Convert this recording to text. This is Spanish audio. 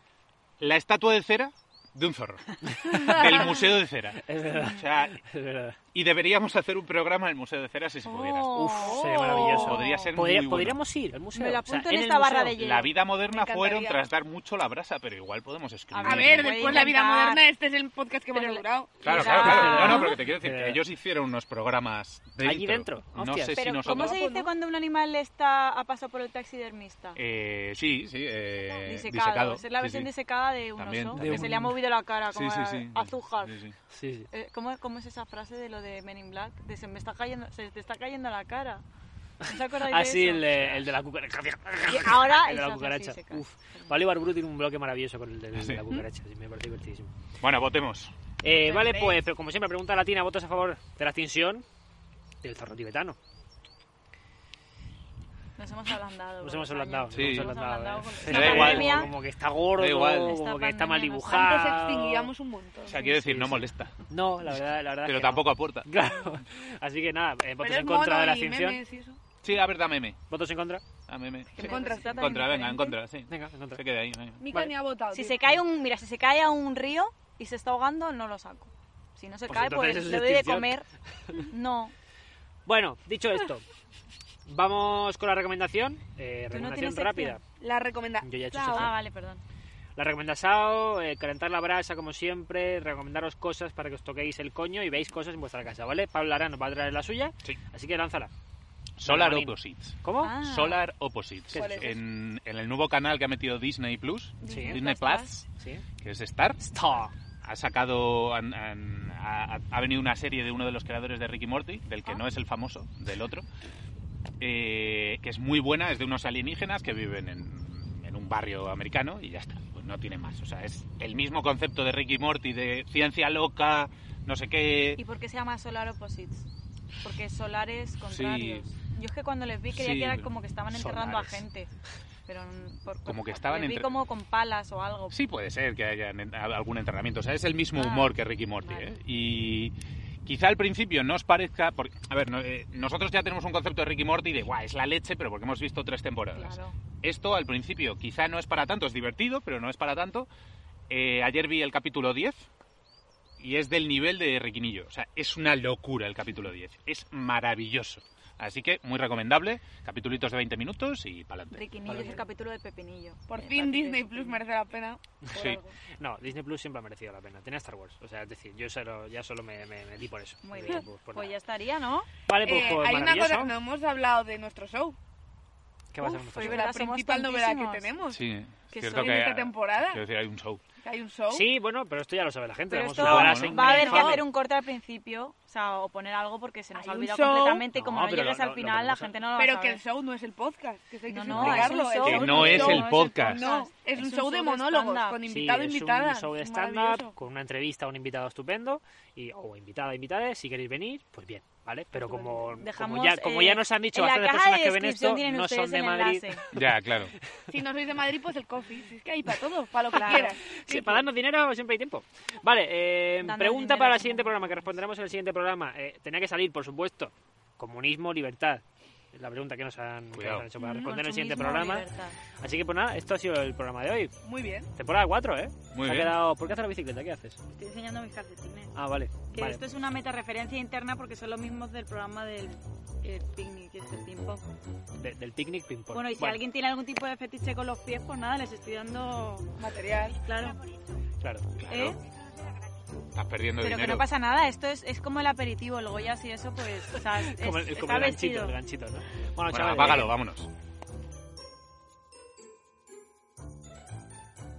la estatua de cera de un zorro, del Museo de Cera. Es verdad, O sea, es verdad. y deberíamos hacer un programa del Museo de Cera si se pudiera. Pues Oh, Uf, sería maravilloso. Podría ser Podría- muy bueno. Podríamos ir al museo. Me lo o sea, apunto en el esta barra museo. de hielo. La vida moderna Me fueron encantaría. tras dar mucho la brasa, pero igual podemos escribir. A A Sí, ver, puede después la vida intentar. moderna, este es el podcast que Pero hemos la- logrado. Claro, Claro. claro, claro. No, no, pero que te quiero decir que Pero- ellos hicieron unos programas dentro. Allí dentro, No hostias. sé si Pero ¿cómo nosotros. se dice cuando un animal está ha pasado por el taxidermista? Eh, sí, sí, eh, disecado. disecado. Esa es la Sí, versión sí. disecada de un También, oso, también. que se le ha movido la cara Sí, como sí, a- sí. azúcar. Sí, sí. Sí, sí. Eh, ¿Cómo, cómo es esa frase de lo de Men in Black? De se me está cayendo, se te está cayendo la cara. ¿Os acordáis de Así eso? Ah, el, de- el de la cucaracha. Y ahora el de es la así, cucaracha. se cae. Uf. Pablo Ibarburu tiene un bloque maravilloso con el de, Sí. la cucaracha. sí, me parece divertidísimo. Pues Bueno, votemos. Eh, vale, Perfecto. pues pero como siempre, pregunta latina, votos a favor de la extinción del zorro tibetano. Nos hemos ablandado. Nos con hemos los ablandado. años. Sí. Nos hemos ablandado. Nos hemos eh. ablandado con Da esta igual. pandemia. Como que está gordo, Da igual. como que Esta está mal pandemia nos dibujado. Antes extinguíamos un montón. O sea, quiero decir, sí, no sí. molesta, No, la verdad, la verdad. es pero que no. tampoco aporta. Claro. Así que nada, eh, votos Pero es en contra mono de la y extinción. memes y eso. Sí, a ver, da meme. ¿Votos en contra? Da meme. Que Sí. me contra, resulta En tan contra, venga, en indiferente. contra, sí. Venga, en contra. Se queda ahí. venga. Mica Vale. ni ha votado. Si tío. se cae un, mira, si se cae a un río y se está ahogando, no lo saco. Si no se Pues cae, entonces pues es le doy de extinción. comer. No. Bueno, dicho esto, vamos con la recomendación. Eh, Tú no recomendación tienes rápida. sección. La recomenda. Yo ya he hecho Lao. Ah, vale, perdón. La recomendación, eh, calentar la brasa como siempre, recomendaros cosas para que os toquéis el coño y veáis cosas en vuestra casa, ¿vale? Pablo Arán nos va a traer la suya, Sí. así que lánzala. Solar Manolín. Opposites. ¿Cómo? Ah. Solar Opposites. ¿Qué es eso? En, en el nuevo canal que ha metido Disney Plus, Sí. Disney Plus, Sí. que es Star, Star. ha sacado, han- han- ha, ha venido una serie de uno de los creadores de Ricky Morty, del que Ah. no es el famoso, del otro, eh, que es muy buena, es de unos alienígenas que viven en, en un barrio americano y ya está, pues no tiene más. O sea, es el mismo concepto de Ricky Morty, de ciencia loca, no sé qué. ¿Y por qué se llama Solar Opposites? Porque solares contrarios. Yo es que cuando les vi creía Sí, que era como que estaban enterrando solares. a gente. Pero n- por- Como por- que estaban les vi entre- como con palas o algo. Sí, puede ser que haya en- a- algún entrenamiento. O sea, es el mismo Ah, humor que Ricky Morty. vale. ¿eh? Y quizá al principio no os parezca. Porque, a ver, no- eh, nosotros ya tenemos un concepto de Ricky Morty de guau, es la leche, pero porque hemos visto tres temporadas. Claro. Esto al principio quizá no es para tanto, es divertido, pero no es para tanto. Eh, ayer vi el capítulo 10 y es del nivel de Riquinillo. O sea, es una locura el capítulo 10. Es maravilloso. Así que muy recomendable. Capitulitos de 20 minutos y para adelante. Riquinillo es el capítulo del Pepinillo. Por Me fin parece que Disney es Plus un- merece la pena. por Sí. algo. No, Disney Plus siempre ha merecido la pena. Tenía Star Wars. O sea, es decir, yo solo, ya solo me, me, me di por eso. Muy Me bien. di por- por Pues ya nada. estaría, ¿no? Vale, pues, Eh, pues hay una maravilloso. cosa, no hemos hablado de nuestro show. ¿Qué vas a hacer Uf, con es esta verdad, la somos principal novedad que tantísimos. tenemos Sí, es Que cierto soy que en esta temporada. quiero decir, hay un show. Que hay un show. Sí, bueno, pero esto ya lo sabe la gente. Pero Vamos, esto una hora No, sin- no. va a haber que infame. hacer un corte al principio, o sea, o poner algo porque se nos Hay ha un olvidado show. completamente y como No, no, pero llegues lo- al lo- lo final la ponemos- gente no lo va a Pero que saber. el show no es el podcast, que eso hay que No, no, es explicarlo. un El show. Que no es show. el podcast. No, es un show de monólogos, stand-up. con Sí, invitado, es invitada. un show de Es stand-up maravilloso. con una entrevista a un invitado estupendo y, o invitada, invitada, si queréis venir, pues bien, ¿vale? Pero como, como, Dejamos, ya, como ya eh, nos han dicho en la bastantes caja personas de que ven descripción esto, tienen no ustedes son de el Madrid. enlace. Ya, claro. Si no sois de Madrid, pues el coffee. Si es que hay para todo, para lo que Claro. quieras. Sí, para darnos dinero siempre hay tiempo. Vale, eh, Dándonos pregunta dinero para el siempre. siguiente programa, que responderemos en el siguiente programa. Eh, tenía que salir, por supuesto, comunismo, libertad. Es La pregunta que nos han, que Cuidado. nos han hecho para Mm, responder en Pues el siguiente consumismo, programa. libertad. Así que pues nada, esto ha sido el programa de hoy. Muy bien. Temporada 4, ¿eh? Muy Se ha bien. quedado... ¿Por qué haces la bicicleta? ¿Qué haces? Estoy enseñando mis calcetines. Ah, vale. Que vale. esto es una metareferencia interna porque son los mismos del programa del eh, picnic, este tiempo. De- del picnic ping-pong. Bueno, y si alguien tiene algún tipo de fetiche con los pies, pues nada, les estoy dando. Material. Claro, Claro. ¿eh? Claro. Estás perdiendo Pero que dinero. no pasa nada, esto es, es como el aperitivo, luego ya si eso, pues. O sea, es- Como el, está como el ganchito, vestido. el ganchito, ¿no? Bueno, eh, Bueno, chavales, apágalo, vámonos.